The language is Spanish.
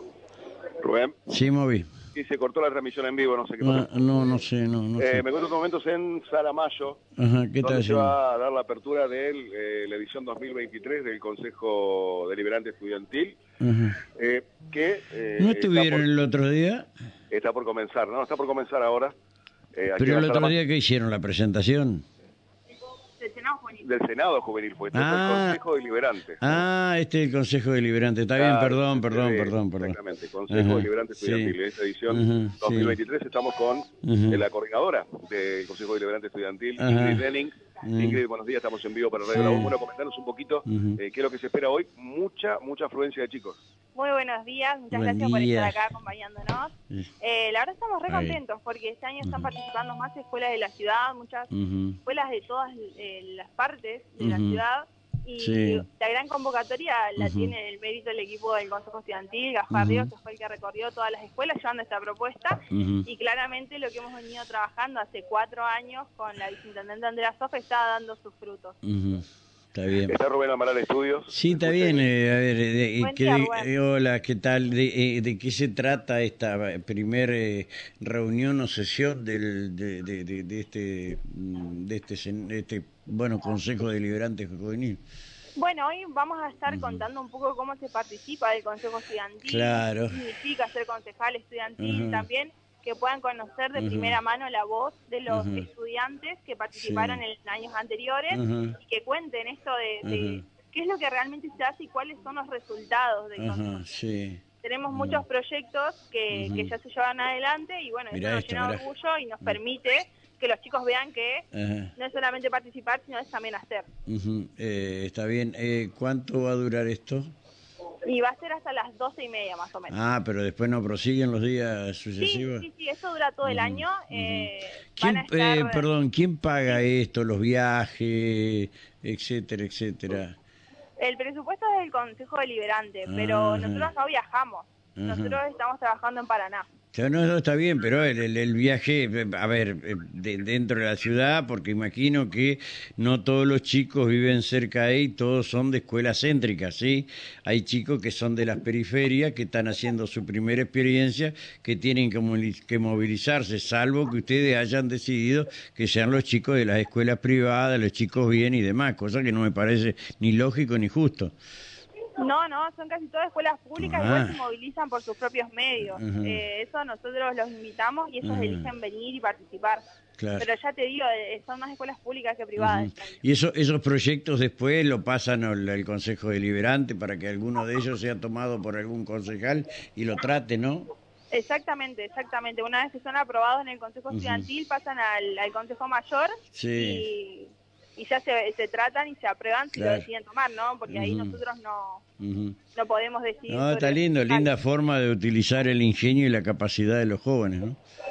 Rubén. Sí, Moby. Y se cortó la transmisión en vivo, no sé qué Ah, pasó. no, no sé, no, no Eh, sé. me encuentro en estos momentos en Saramayo, Ajá, ¿qué tal? donde se va a dar la apertura de la edición 2023 del Consejo Deliberante Estudiantil, eh, que eh, ¿No está, estuvieron por, el otro día? está por comenzar, ¿no? Está por comenzar ahora. eh, aquí Pero en el la otro Saramayo- día que hicieron la presentación. Del Senado Juvenil, pues, este es Ah. el Consejo Deliberante. Ah, este es el Consejo Deliberante. Está bien, Claro, perdón, perdón, sí, perdón, perdón. Exactamente, Consejo Ajá, Deliberante sí. Estudiantil. En esta edición Ajá, sí. 2023 estamos con Ujú. eh, la coordinadora del Consejo Deliberante Estudiantil, Ajá. Ingrid Denning. Mm. Ingrid, buenos días, estamos en vivo para Radio Sí. La Voz. Bueno, comentarnos un poquito Ujú. eh, qué es lo que se espera hoy. Mucha, mucha afluencia de chicos. Muy buenos días, muchas Buen gracias por día. Mm. estar acá acompañándonos. Sí. Eh, la verdad estamos re Ahí. contentos porque este año Ujú. están participando más escuelas de la ciudad, muchas Ujú. escuelas de todas eh, las partes de la Mm. Ujú. ciudad y Sí. la gran convocatoria la Ujú. tiene el mérito del equipo del Consejo Estudiantil, Gaspar Ujú. Mm. Ríos, que fue el que recorrió todas las escuelas llevando esta propuesta Ujú. y claramente lo que hemos venido trabajando hace cuatro años con la viceintendente Andrea Sofa está dando sus frutos. Ujú. Está bien. Está Rubén Amaral Estudios. Sí, está bien. eh, a ver, eh, de- eh, Buen ¿qué- día, Rubén. eh, hola, ¿qué tal? De, eh, de qué se trata esta primera reunión o sesión del, de, de- de- de este, mm, de este, sen- de este, bueno, Consejo Deliberante Juvenil? Bueno, hoy vamos a estar contando un poco cómo se participa del Consejo Estudiantil, Claro. qué significa ser concejal estudiantil Ajá. también, que puedan conocer de Ajá. primera mano la voz de los Ajá. estudiantes que participaron Sí. en años anteriores Ajá. y que cuenten esto de, de qué es lo que realmente se hace y cuáles son los resultados del Ajá, Consejo. sí. Tenemos Ajá. muchos proyectos que, Ajá. que ya se llevan adelante y bueno, Mirá eso nos esto, llena de mirá. orgullo y nos Ajá. permite que los chicos vean que Ajá. no es solamente participar, sino es también hacer. Ujú. Eh, está bien. Eh, ¿Cuánto va a durar esto? Y va a ser hasta las doce y media más o menos. Ah, pero después no prosiguen los días Sí, sucesivos. sí, sí, eso dura todo el Ujú, año. Mm, ujú. eh, ¿Quién, van a eh, estar- perdón, ¿quién paga esto, los viajes, etcétera, etcétera? El presupuesto es del Consejo Deliberante, pero Ah, Ajá. nosotros no viajamos. Ajá. Nosotros estamos trabajando en Paraná. Ya No, no, está bien, pero el, el- el viaje, eh, a ver, eh, de- dentro de la ciudad, porque imagino que no todos los chicos viven cerca de ahí, todos son de escuelas céntricas, ¿sí? Hay chicos que son de las periferias, que están haciendo su primera experiencia, que tienen que, moli- que movilizarse, salvo que ustedes hayan decidido que sean los chicos de las escuelas privadas, los chicos bien y demás, cosa que no me parece ni lógico ni justo. No, no, son casi todas escuelas públicas, Ah. igual se movilizan por sus propios medios. Ujú. Eh, eso nosotros los invitamos y ellos Ujú. eligen venir y participar. Claro. Pero ya te digo, eh, son más escuelas públicas que privadas. Ujú. Y eso, esos proyectos después lo pasan al, al Consejo Deliberante para que alguno de ellos sea tomado por algún concejal y lo trate, ¿no? Exactamente, exactamente. Una vez que son aprobados en el Consejo Ujú. Estudiantil, pasan al, al Consejo Mayor Sí. y, y ya se, se tratan y se aprueban si Claro. lo deciden tomar, ¿no? Porque ahí Ujú. nosotros no, Ujú. no podemos decidir. No, sobre- está lindo, linda forma de utilizar el ingenio y la capacidad de los jóvenes, ¿no?